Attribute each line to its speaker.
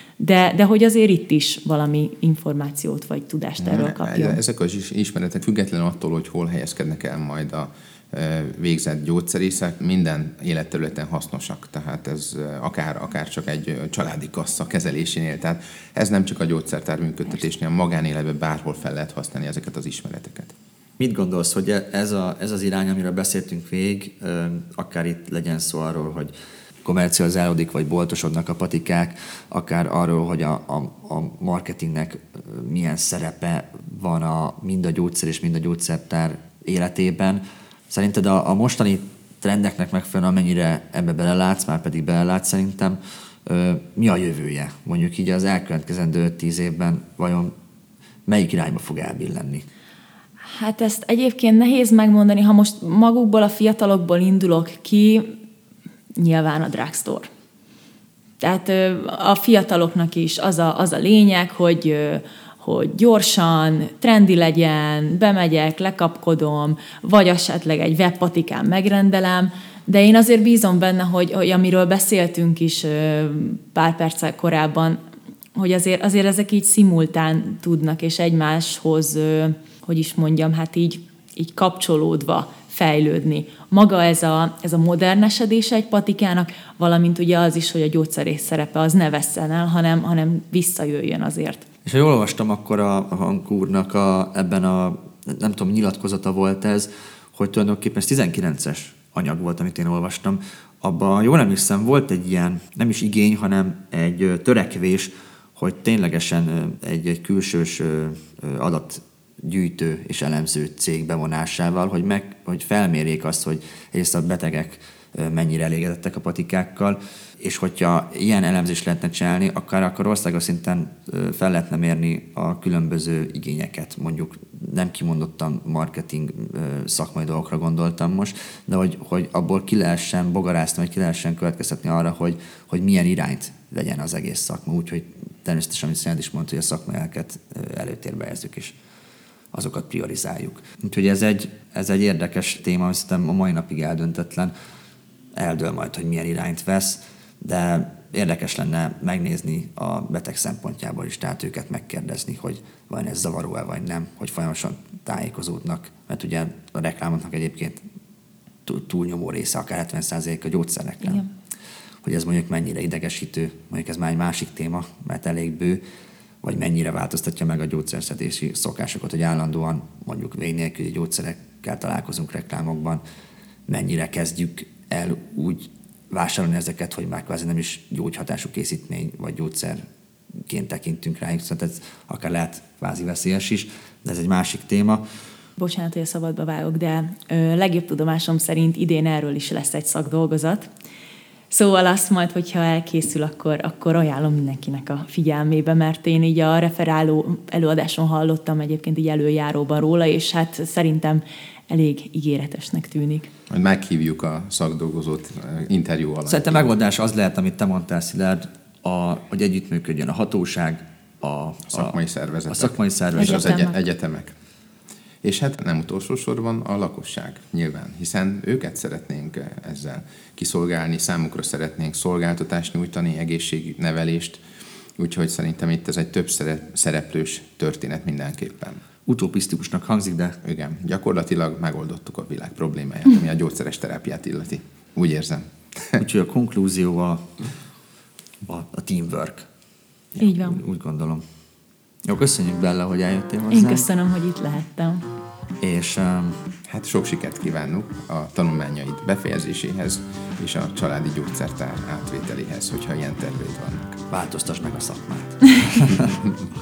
Speaker 1: de, de hogy azért itt is valami információt vagy tudást erről kapjon.
Speaker 2: Ezek az ismeretek független attól, hogy hol helyezkednek el majd a végzett gyógyszerészek minden életterületen hasznosak. Tehát ez akár, akár csak egy családi kassa kezelésénél. Tehát ez nem csak a gyógyszertár működtetésnél, magánéletben bárhol fel lehet használni ezeket az ismereteket.
Speaker 3: Mit gondolsz, hogy ez, a, ez az irány, amiről beszéltünk végig, akár itt legyen szó arról, hogy komercializálódik, vagy boltosodnak a patikák, akár arról, hogy a, a, a marketingnek milyen szerepe van a, mind a gyógyszer és mind a gyógyszertár életében, Szerinted a, a mostani trendeknek megfelelően, amennyire ebbe belelátsz, már pedig belelátsz szerintem, ö, mi a jövője? Mondjuk így az elkövetkezendő 5-10 évben vajon melyik irányba fog elbillenni?
Speaker 1: Hát ezt egyébként nehéz megmondani, ha most magukból a fiatalokból indulok ki, nyilván a drugstore. Tehát a fiataloknak is az a, az a lényeg, hogy hogy gyorsan, trendi legyen, bemegyek, lekapkodom, vagy esetleg egy webpatikán megrendelem, de én azért bízom benne, hogy, hogy amiről beszéltünk is pár perccel korábban, hogy azért, azért ezek így szimultán tudnak, és egymáshoz, hogy is mondjam, hát így, így kapcsolódva fejlődni. Maga ez a, ez a modernesedése egy patikának, valamint ugye az is, hogy a gyógyszerész szerepe az ne vesszen el, hanem, hanem visszajöjjön azért.
Speaker 3: És ha jól olvastam, akkor a, a hangúrnak a, ebben a, nem tudom, nyilatkozata volt ez, hogy tulajdonképpen ez 19-es anyag volt, amit én olvastam. Abban, jól emlékszem, volt egy ilyen, nem is igény, hanem egy törekvés, hogy ténylegesen egy, egy külsős adatgyűjtő és elemző cég bevonásával, hogy, meg, hogy felmérjék azt, hogy egyrészt a betegek mennyire elégedettek a patikákkal, és hogyha ilyen elemzést lehetne csinálni, akár akkor országos szinten fel lehetne mérni a különböző igényeket. Mondjuk nem kimondottan marketing szakmai dolgokra gondoltam most, de hogy, hogy abból ki lehessen bogarászni, vagy ki lehessen következtetni arra, hogy, hogy milyen irányt legyen az egész szakma. Úgyhogy természetesen, amit Szent is mondta, hogy a szakmaiaket előtérbe helyezzük, és azokat priorizáljuk. Úgyhogy ez egy, ez egy érdekes téma, szerintem a mai napig eldöntetlen. Eldől majd, hogy milyen irányt vesz de érdekes lenne megnézni a beteg szempontjából is, tehát őket megkérdezni, hogy van ez zavaró-e vagy nem, hogy folyamatosan tájékozódnak, mert ugye a reklámoknak egyébként túlnyomó része, akár 70% a gyógyszerreklám. Igen. Hogy ez mondjuk mennyire idegesítő, mondjuk ez már egy másik téma, mert elég bő, vagy mennyire változtatja meg a gyógyszerszedési szokásokat, hogy állandóan mondjuk vég nélküli gyógyszerekkel találkozunk reklámokban, mennyire kezdjük el úgy vásárolni ezeket, hogy már kvázi nem is gyógyhatású készítmény vagy gyógyszerként tekintünk rájuk, szóval ez akár lehet kvázi veszélyes is, de ez egy másik téma.
Speaker 1: Bocsánat, hogy a szabadba vágok, de ö, legjobb tudomásom szerint idén erről is lesz egy szakdolgozat. Szóval azt majd, hogyha elkészül, akkor, akkor ajánlom mindenkinek a figyelmébe, mert én így a referáló előadáson hallottam egyébként így előjáróban róla, és hát szerintem elég ígéretesnek tűnik.
Speaker 2: Majd meghívjuk a szakdolgozót eh, interjú alatt.
Speaker 3: Szerintem megoldás az lehet, amit te mondtál, Szilárd, a, hogy együttműködjön a hatóság, a, a
Speaker 2: szakmai szervezetek,
Speaker 3: a szakmai szervezetek.
Speaker 2: és az egy, egyetemek. És hát nem utolsó sorban a lakosság nyilván, hiszen őket szeretnénk eh, ezzel kiszolgálni, számukra szeretnénk szolgáltatást nyújtani, egészségnevelést, úgyhogy szerintem itt ez egy több szereplős történet mindenképpen
Speaker 3: utopisztikusnak hangzik, de...
Speaker 2: Igen, gyakorlatilag megoldottuk a világ problémáját, ami a gyógyszeres terápiát illeti. Úgy érzem.
Speaker 3: Úgyhogy a konklúzió a, a, a teamwork.
Speaker 1: Így van.
Speaker 3: Úgy, úgy gondolom. Jó, köszönjük Bella, hogy eljöttél hozzám.
Speaker 1: Én köszönöm, hogy itt lehettem.
Speaker 3: És um,
Speaker 2: hát sok sikert kívánunk a tanulmányaid befejezéséhez és a családi gyógyszertár átvételéhez, hogyha ilyen terveid vannak.
Speaker 3: Változtass meg a szakmát.